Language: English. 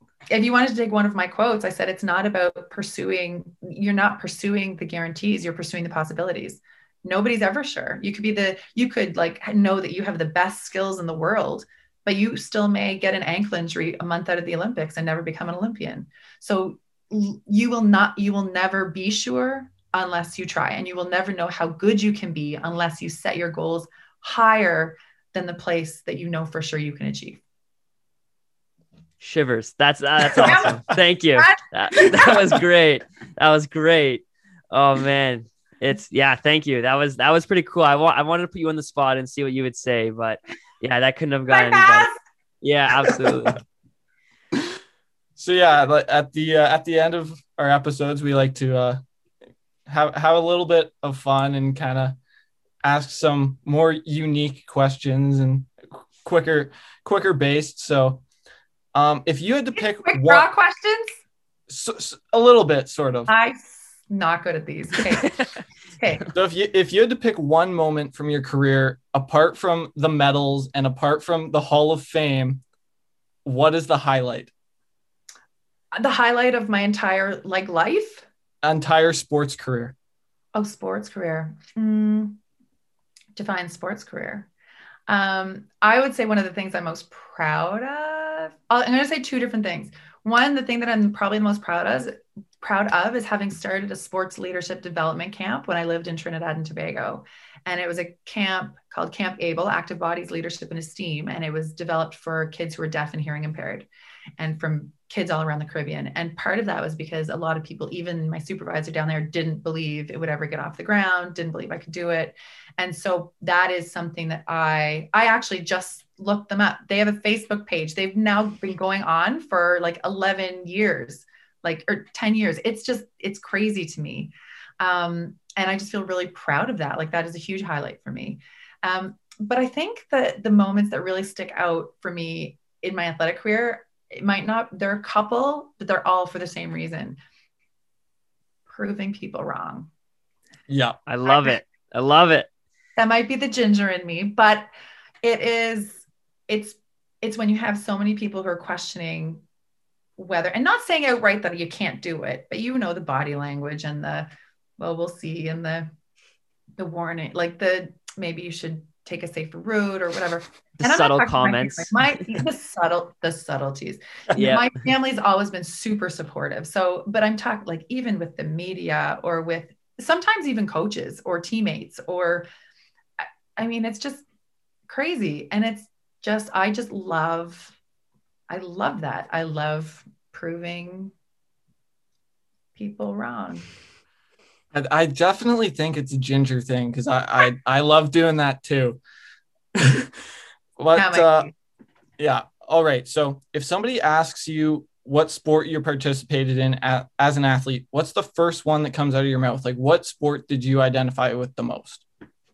if you wanted to take one of my quotes, I said it's not about pursuing, you're not pursuing the guarantees, you're pursuing the possibilities. Nobody's ever sure. You could be the, you could like know that you have the best skills in the world, but you still may get an ankle injury a month out of the Olympics and never become an Olympian. So you will not, you will never be sure unless you try. And you will never know how good you can be unless you set your goals higher than the place that you know for sure you can achieve. Shivers. That's uh, that's awesome. Thank you. That, that was great. That was great. Oh man. It's yeah, thank you. That was that was pretty cool. I want I wanted to put you on the spot and see what you would say, but yeah, that couldn't have gone any. Yeah, absolutely. so yeah, but at the uh, at the end of our episodes, we like to uh, have have a little bit of fun and kind of ask some more unique questions and quicker quicker based. So um, if you had to pick quick one, draw questions, so, so, a little bit, sort of. I'm not good at these. Okay. okay. So if you if you had to pick one moment from your career, apart from the medals and apart from the Hall of Fame, what is the highlight? The highlight of my entire like life. Entire sports career. Oh, sports career. Mm, define sports career. Um, I would say one of the things I'm most proud of. I'm going to say two different things. One, the thing that I'm probably the most proud of, proud of is having started a sports leadership development camp when I lived in Trinidad and Tobago. And it was a camp called Camp Able, Active Bodies Leadership and Esteem. And it was developed for kids who are deaf and hearing impaired and from kids all around the Caribbean. And part of that was because a lot of people, even my supervisor down there, didn't believe it would ever get off the ground, didn't believe I could do it. And so that is something that I I actually just looked them up. They have a Facebook page. They've now been going on for like 11 years, like or 10 years. It's just it's crazy to me. Um, and I just feel really proud of that. Like that is a huge highlight for me. Um, but I think that the moments that really stick out for me in my athletic career it might not, they're a couple, but they're all for the same reason proving people wrong. Yeah. I love it. I love it. That might be the ginger in me, but it is, it's, it's when you have so many people who are questioning whether, and not saying outright that you can't do it, but you know the body language and the, well, we'll see, and the, the warning, like the, maybe you should take a safer route or whatever. The subtle comments. My, my, the subtle the subtleties. Yeah. My family's always been super supportive. So, but I'm talking like even with the media or with sometimes even coaches or teammates or I mean it's just crazy and it's just I just love I love that. I love proving people wrong. I definitely think it's a ginger thing because I, I I love doing that too. but uh, yeah, all right. So if somebody asks you what sport you participated in at, as an athlete, what's the first one that comes out of your mouth? Like, what sport did you identify with the most?